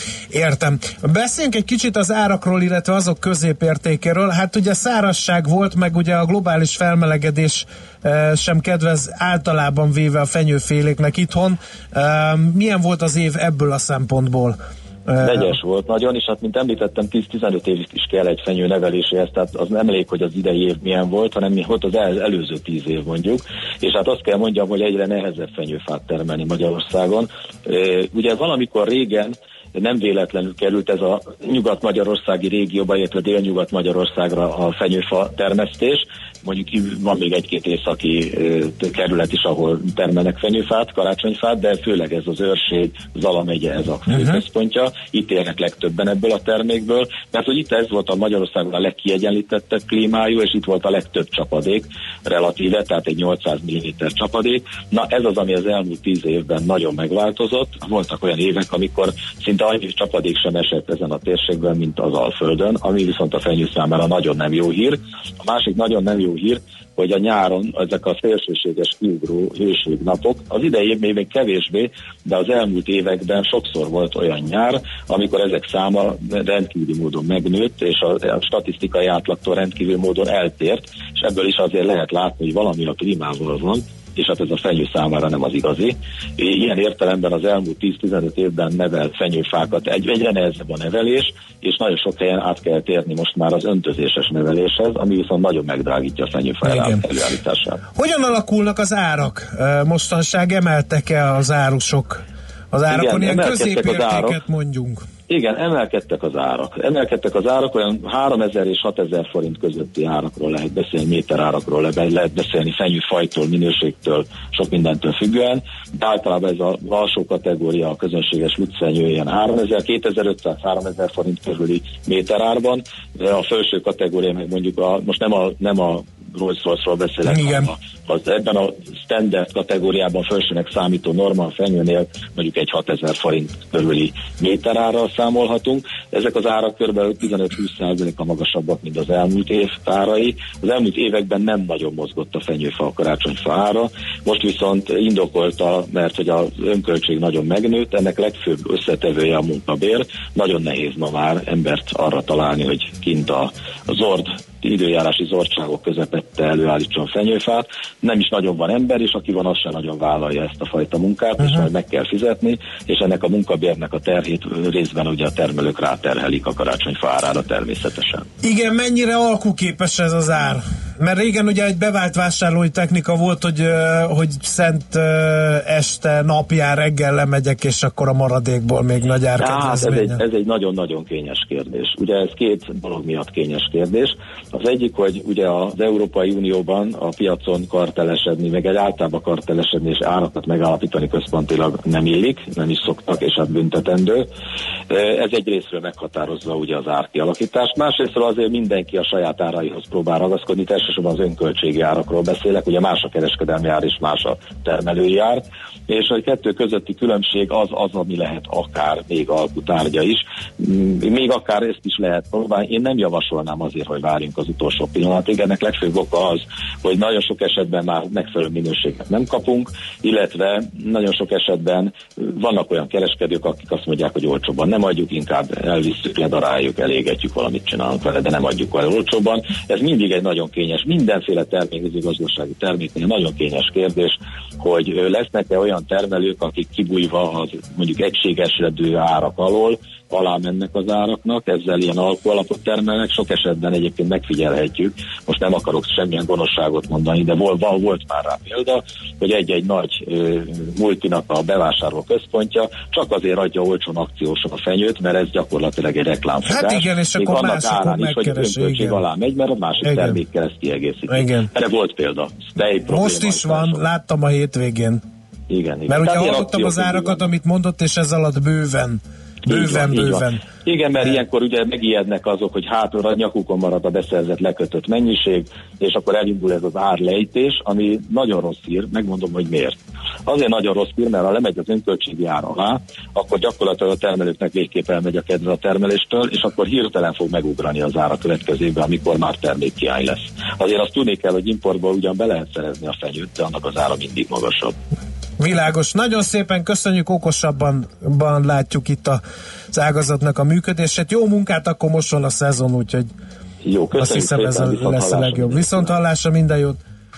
Értem. Beszéljünk egy kicsit az árakról, illetve azok középértékéről. Hát ugye szárazság volt, meg ugye a globális felmelegedés sem kedvez általában véve a fenyőféléknek itthon. Milyen volt az év ebből a szempontból? Vegyes volt nagyon, és hát mint említettem, 10-15 év is kell egy fenyő neveléséhez, tehát az nem elég, hogy az idei év milyen volt, hanem mi volt az el, előző 10 év mondjuk, és hát azt kell mondjam, hogy egyre nehezebb fenyőfát termelni Magyarországon. Ugye valamikor régen nem véletlenül került ez a nyugat-magyarországi régióba, illetve dél-nyugat-magyarországra a fenyőfa termesztés, mondjuk van még egy-két északi kerület is, ahol termelnek fenyőfát, karácsonyfát, de főleg ez az őrség, Zala megye ez a. Uh-huh. Itt élnek legtöbben ebből a termékből, mert hogy itt ez volt a Magyarországon a legkiegyenlítettebb klímájú, és itt volt a legtöbb csapadék relatíve, tehát egy 800 mm csapadék. Na ez az, ami az elmúlt 10 évben nagyon megváltozott. Voltak olyan évek, amikor szinte annyi csapadék sem esett ezen a térségben, mint az Alföldön, ami viszont a fenyő számára nagyon nem jó hír. A másik nagyon nem jó hír, hogy a nyáron ezek a szélsőséges kiugró hőségnapok, az idei év még kevésbé, de az elmúlt években sokszor volt olyan nyár, amikor ezek száma rendkívüli módon megnőtt, és a, a statisztikai átlagtól rendkívül módon eltért, és ebből is azért lehet látni, hogy valami a klímával van, és hát ez a fenyő számára nem az igazi. Ilyen értelemben az elmúlt 10-15 évben nevelt fenyőfákat egy, egyre nehezebb a nevelés, és nagyon sok helyen át kell térni most már az öntözéses neveléshez, ami viszont nagyon megdrágítja a fenyőfa előállítását. Hogyan alakulnak az árak? Mostanság emeltek-e az árusok? Az árakon Igen, ilyen középértéket mondjunk. Igen, emelkedtek az árak. Emelkedtek az árak, olyan 3000 és 6000 forint közötti árakról lehet beszélni, méter árakról lehet beszélni, fenyőfajtól, minőségtől, sok mindentől függően, de általában ez a alsó kategória a közönséges lucfenyő ilyen 3000, 2500, 3000 forint körüli méterárban, a felső kategória meg mondjuk a, most nem a, nem a Rolls Royce-ról beszélek, Igen. Az ebben a standard kategóriában felsőnek számító normál fenyőnél mondjuk egy 6000 forint körüli méterárral számolhatunk. Ezek az árak kb. 15-20 a magasabbak, mint az elmúlt év árai. Az elmúlt években nem nagyon mozgott a fenyőfa a karácsonyfa ára. Most viszont indokolta, mert hogy az önköltség nagyon megnőtt, ennek legfőbb összetevője a munkabér. Nagyon nehéz ma már embert arra találni, hogy kint a, a zord időjárási zordságok közepette előállítson fenyőfát. Nem is nagyon van ember, és aki van, az sem nagyon vállalja ezt a fajta munkát, uh-huh. és majd meg kell fizetni, és ennek a munkabérnek a terhét részben ugye a termelők ráterhelik a karácsonyfa árára természetesen. Igen, mennyire alkuképes ez az ár? Mert régen ugye egy bevált vásárlói technika volt, hogy, hogy szent este, napján, reggel lemegyek, és akkor a maradékból még nagy hát ez egy, ez egy nagyon-nagyon kényes kérdés. Ugye ez két dolog miatt kényes kérdés. Az egyik, hogy ugye az Európai Unióban a piacon kartelesedni, meg egy általában kartelesedni és árakat megállapítani központilag nem illik, nem is szoktak, és hát büntetendő. Ez egy részről meghatározza ugye az árkialakítást. Másrésztről azért mindenki a saját áraihoz próbál ragaszkodni, elsősorban az önköltségi árakról beszélek, ugye más a kereskedelmi ár és más a termelői ár, és a kettő közötti különbség az az, ami lehet akár még alkutárgya is, mm, még akár ezt is lehet próbálni. Én nem javasolnám azért, hogy várjunk az utolsó pillanatig. Ennek legfőbb oka az, hogy nagyon sok esetben már megfelelő minőséget nem kapunk, illetve nagyon sok esetben vannak olyan kereskedők, akik azt mondják, hogy olcsóban nem adjuk, inkább elvisszük, ledaráljuk, elégetjük, valamit csinálunk vele, de nem adjuk vele olcsóban. Ez mindig egy nagyon kényes, mindenféle termékgazdasági terméknél nagyon kényes kérdés, hogy lesznek-e olyan termelők, akik kibújva az mondjuk egységesedő árak alól, alá mennek az áraknak, ezzel ilyen alapot termelnek, sok esetben egyébként megfigyelhetjük, most nem akarok semmilyen gonoszságot mondani, de volt, volt már rá példa, hogy egy-egy nagy ö, multinak a bevásárló központja csak azért adja olcsón akciósan a fenyőt, mert ez gyakorlatilag egy reklámfogás. Hát igen, és akkor annak árán is, hogy igen. alá megy, mert a másik igen. termékkel ezt kiegészíti. Igen. Erre volt példa. Most is van, láttam a hétvégén. Igen, igen. Mert ugye hallottam az árakat, amit mondott, és ez alatt bőven Bőven, van, bőven. Igen, mert ilyenkor ugye megijednek azok, hogy hátra a nyakukon marad a beszerzett lekötött mennyiség, és akkor elindul ez az árlejtés, ami nagyon rossz hír, megmondom, hogy miért. Azért nagyon rossz hír, mert ha lemegy az önköltségi ár alá, akkor gyakorlatilag a termelőknek végképp elmegy a kedve a termeléstől, és akkor hirtelen fog megugrani az ára következő évben, amikor már termékkiány lesz. Azért azt tudni kell, hogy importból ugyan be lehet szerezni a fenyőt, de annak az ára mindig magasabb. Világos. Nagyon szépen köszönjük, okosabban látjuk itt az ágazatnak a működését. Jó munkát, akkor most van a szezon, úgyhogy Jó, azt hiszem ez a, lesz a legjobb. Viszont hallásra minden jót.